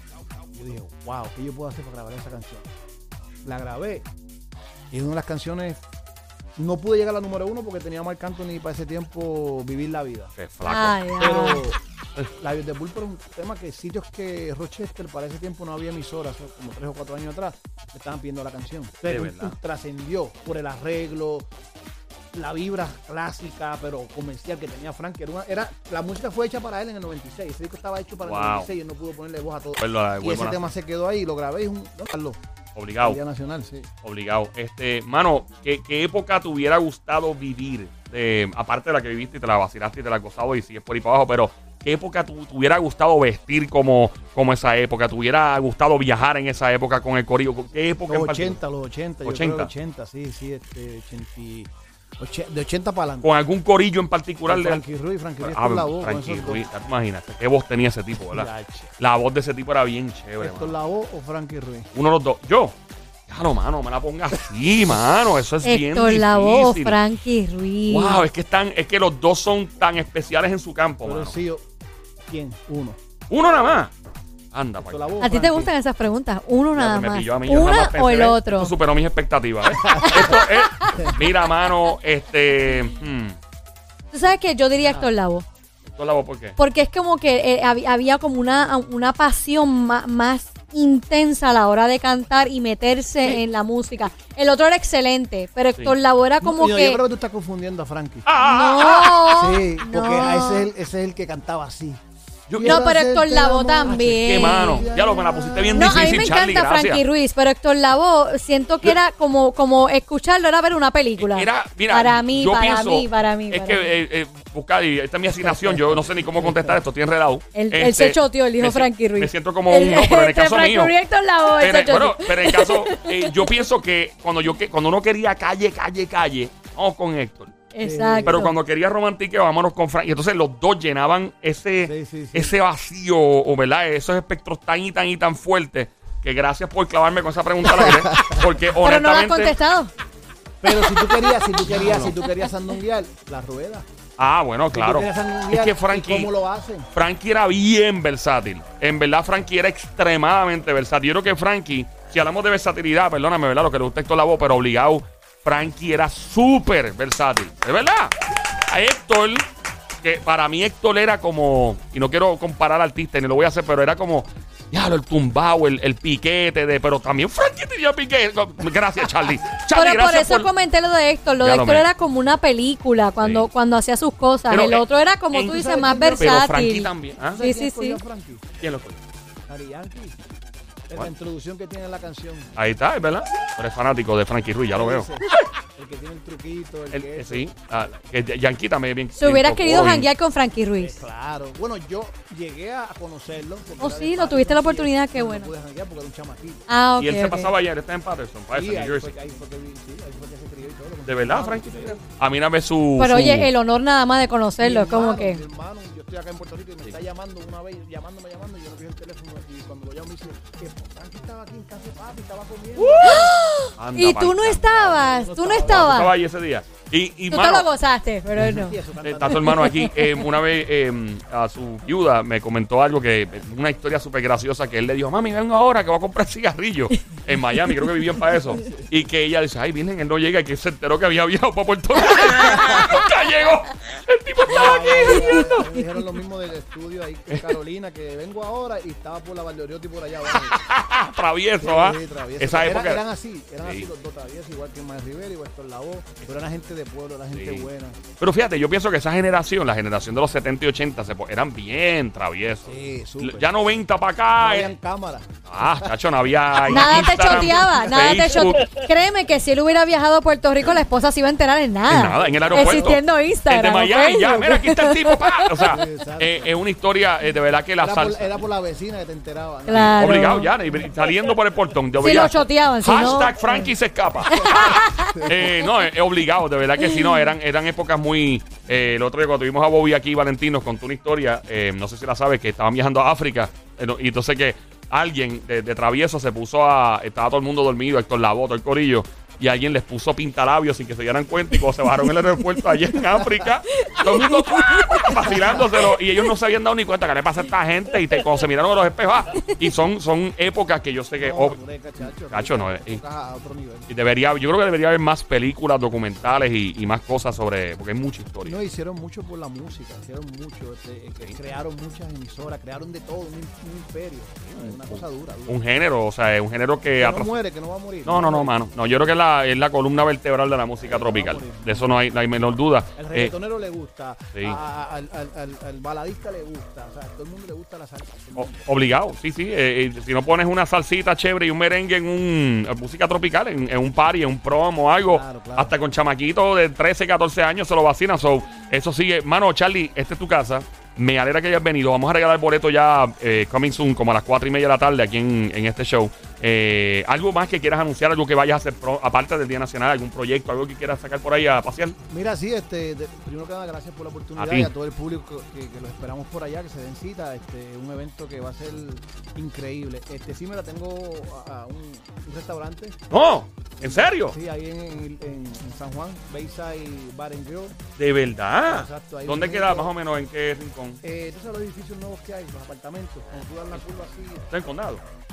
Yo dije, wow, ¿qué yo puedo hacer para grabar esa canción? La grabé y es una de las canciones, no pude llegar a la número uno porque tenía Marc Anthony para ese tiempo Vivir la Vida. Qué flaco. Ay, ay. Pero Ah. Labios de Púrpura es un tema que sitios que Rochester para ese tiempo no había emisoras, o como tres o cuatro años atrás, le estaban pidiendo la canción. De Pero verdad. trascendió por el arreglo, la vibra clásica, pero comercial que tenía Frank. que Era una- era, la música fue hecha para él en el 96. Ese disco estaba hecho para Wow. el 96 y él no pudo ponerle voz a todo. Pues lo de Y Huevo ese Nacional. tema se quedó ahí, lo grabé y es un no, Carlos, Obligado. Día Nacional, sí. Obligado. Este, mano, ¿qué, qué época te hubiera gustado vivir? Eh, aparte de la que viviste y te la vacilaste y te la has gozado y sigues por ahí para abajo, pero ¿qué época tu- te hubiera gustado vestir como, como esa época? ¿Te hubiera gustado viajar en esa época con el corillo? ¿Qué época Los en particular? 80, los 80, yo creo que 80. 80, sí, sí, este, 80, y- oche- de 80 para adelante. ¿Con algún corillo en particular? de- Frankie Ruiz, Frankie Ruiz Ah, con la voz, con Frankie esos dos. Ruiz, ya te imaginas, qué voz tenía ese tipo, ¿verdad? Ya, che. La voz de ese tipo era bien chévere, ¿Esto es mano. la voz o Frankie Ruiz? Uno de los dos. ¿Yo? Claro, mano, me la ponga así, mano. Eso es bien Héctor difícil. Lavoe, Frankie Ruiz. Wow, es que están, es que los dos son tan especiales en su campo, Pero mano. sí, yo- ¿quién? Uno. Uno nada más. Anda, Esto es para la allá. voz, ¿A ti te Frankie. gustan esas preguntas? Uno nada pues me más. pilló a mí, yo nada Una más pensé, o el ¿ves? otro. Esto superó mis expectativas. ¿ves? Esto es- mira, mano, este. hmm, Tú sabes que yo Ah. diría Héctor Lavoe. esto la voz, ¿por qué? Porque es como que eh, hab- había como una, una pasión ma- más intensa a la hora de cantar y meterse en la música. El otro era excelente, pero Héctor Lavoe era como No, que... Yo creo que tú estás confundiendo a Frankie. Ah. No, sí, porque no. ese es, el, ese es el que cantaba así. Yo- No, pero Héctor Lavoe Lavo también. Qué mano. Ya lo me la pusiste bien No, a mí difícil, me Charlie, encanta gracias. Frankie Ruiz, pero Héctor Lavoe siento que era como, como escucharlo, era ver una película. Era, Eh, mira, para mí, yo para pienso- mí, para mí. Es para que mí. eh, eh, buscar, y esta es mi asignación, yo no sé ni cómo contestar esto, estoy enredado. Él- él Este, se choteó, el hijo me si- Frankie Ruiz. Me siento como un no, pero en el Entre caso Frankie mío. Ruiz y Héctor Lavoe, él se Pero, bueno, choteó. pero en caso, eh, yo pienso que cuando yo que cuando uno quería calle, calle, calle, vamos con Héctor. Exacto. Pero cuando quería romantique, vámonos con Frank. Y entonces los dos llenaban ese, Sí, sí, sí. ese vacío, o verdad, esos espectros tan y tan y tan fuertes. Que gracias por clavarme con esa pregunta al aire, Porque Pero no lo has honestamente. contestado. Pero si tú querías, si tú querías, si tú querías sandunguear, la rueda. ah, bueno, Si tú claro. querías sandunguear, Es que ¿y Frankie. ¿Cómo lo hacen? Frankie era bien versátil. En verdad, Frankie era extremadamente versátil. Yo creo que Frankie, si hablamos de versatilidad, perdóname, ¿verdad? Lo que le gusta a Héctor la voz, pero obligado, Frankie era súper versátil. Es verdad. A Héctor, que para mí Héctor era como, y no quiero comparar artistas, ni lo voy a hacer, pero era como, ya, el tumbao, el, el piquete, de, pero también Frankie tenía piquete. Gracias, Charlie. Charlie, Pero por gracias eso comenté lo de Héctor. Lo Ya de lo Héctor me- era como una película cuando, Sí. cuando hacía sus cosas. Pero, el eh, otro era, como en- tú tú dices, sabes más quién yo- Pero Frankie versátil. también. ¿ah? Sí, sí, escogió sí. Frankie? ¿Quién lo escogió? Daddy Yankee. Es Bueno. la introducción que tiene la canción. Ahí está, es verdad. Eres fanático de Frankie Ruiz, ya lo veo. Ese, El que tiene el truquito, el, El- que eh, es. sí, ah, el de- Yankee también es bien. Se hubieras bien querido cocó, bien- janguear con Frankie Ruiz. Claro. Bueno, yo llegué a conocerlo. porque Oh, era sí, lo de Patterson, tuviste la sí, oportunidad, yo qué no bueno. pude janguear porque era un chamaquito. Ah, ok. y él se ok. pasaba ayer, está en Patterson, Sí, Patterson, ahí Ah, New fue- Jersey. Ah, ahí fue que vi- sí, ahí fue que se crió y todo. De verdad, Frankie. mira. A mí no me su. Pero su- oye, el honor nada más de Mi conocerlo, es como hermano, que. mi hermano, yo estoy acá en Puerto Rico y me está llamando una vez, llamándome, llamando, y yo no pido el teléfono. Y cuando lo llamo, me dice que Frankie estaba aquí en casa de papi, estaba comiendo. ¡Uh! Anda, Y pa'l tú no can- estabas, tú no Tú estabas estabas. ahí ese día. Y, y Tú te mano, lo gozaste, pero él no. Y eso eh, cantando. está tu hermano aquí. eh, una vez eh, a su viuda me comentó algo que. eh, Una historia súper graciosa que él le dijo: Mami, vengo ahora que voy a comprar cigarrillos en Miami. Creo que vivían para eso. Y que ella dice: Ay, vienen, él no llega. Y que se enteró que había viajado para Puerto Rico. Nunca llegó. El tipo estaba aquí. Ay, ay, ay, Me dijeron lo mismo del estudio ahí con Carolina, que vengo ahora y estaba por la Valdoriotti por allá abajo. Ah, Sí, travieso, ¿ah? travieso. Esa Eran- época. Eran así, eran Sí. así los dos traviesos, igual que Más Rivera y Héctor Lavoe. Pero eran gente de pueblo, era gente Sí. buena. Pero fíjate, yo pienso que esa generación, la generación de los 70 y 80, se po- eran bien traviesos. Sí, súper. ya 90 para No acá. eh. habían cámaras. Ah, chacho, no había Nada te Instagram, choteaba, nada te Facebook, choteaba. Créeme que si él hubiera viajado a Puerto Rico, la esposa se iba a enterar en nada. En nada, en el aeropuerto. Existiendo Instagram. El de o Miami, ya, Facebook. mira, aquí está el tipo. pa. O sea, Sí, exacto. eh, es una historia eh, de verdad que la Era por, salsa. era por la vecina que te enteraba. ¿no? Claro. Obligado ya, y saliendo por el portón. de Sí, obligado. lo choteaban, si no- Hashtag Frankie se escapa. Eh, no, es obligado, de verdad que sí, no, eran, eran épocas muy... eh, el otro día cuando tuvimos a Bobby aquí, Valentín nos contó una historia, eh, no sé si la sabes, que estaban viajando a África, eh, no, y entonces que alguien de, de travieso se puso a... Estaba todo el mundo dormido, Héctor Lavoe, todo el corillo, y alguien les puso pintalabios sin que se dieran cuenta, y cuando se bajaron en el aeropuerto allá en África, todo el mundo vacilándoselo, y ellos no se habían dado ni cuenta que le pasa a esta gente, y te, cuando se miraron a los espejos, ah, y son, son épocas que yo sé que... oh, No, ob- tú eres cachacho, Cacho, no, tú eh, eh. tocas a otro nivel. y debería, yo creo que debería haber más películas, documentales y, y más cosas sobre. Porque hay mucha historia. No, hicieron mucho por la música, hicieron mucho, este, eh, que crearon muchas emisoras, crearon de todo, un, un imperio. Es Una cosa dura. dura. Un género, o sea, es un género que. Que no atrasó- muere, que no va a morir. no, no, no, mano. No, yo creo que es la, es la columna vertebral de la música tropical. De eso no hay, no hay menor duda. Al Eh, reggaetonero le gusta, sí. a- a- al, al- al- al baladista le gusta, o sea, a todo el mundo le gusta la salsa. todo el o- mundo. obligado, sí, sí. eh, eh, si no pones una salsita chévere y un merengue en un en música tropical, en, en un party, en un prom o algo, Claro, claro. hasta con chamaquitos de 13, 14 años se lo vacinan. So, eso sigue. Mano, Charlie, esta es tu casa. Me alegra que hayas venido. Vamos a regalar boleto ya eh, coming soon, como a las 4 y media de la tarde aquí en, en este show. Eh, ¿Algo más que quieras anunciar? ¿Algo que vayas a hacer pro- aparte del Día Nacional? ¿Algún proyecto? ¿Algo que quieras sacar por ahí a pasear? Mira, sí, este, de- primero que nada, gracias por la oportunidad A ti. y a todo el público que, que los esperamos por allá, que se den cita. Este, un evento que va a ser increíble. Este, sí, me la tengo a, a un, un restaurante, ¡No! ¿En serio? sí, ahí en, en- en San Juan, Bayside Bar and Grill. ¿De verdad? Exacto, ahí ¿Dónde mismo. queda más o menos? ¿En qué rincón? Eh, ¿Tú sabes los edificios nuevos que hay? Los apartamentos. Cuando tú das la curva así. ¿Está en Condado?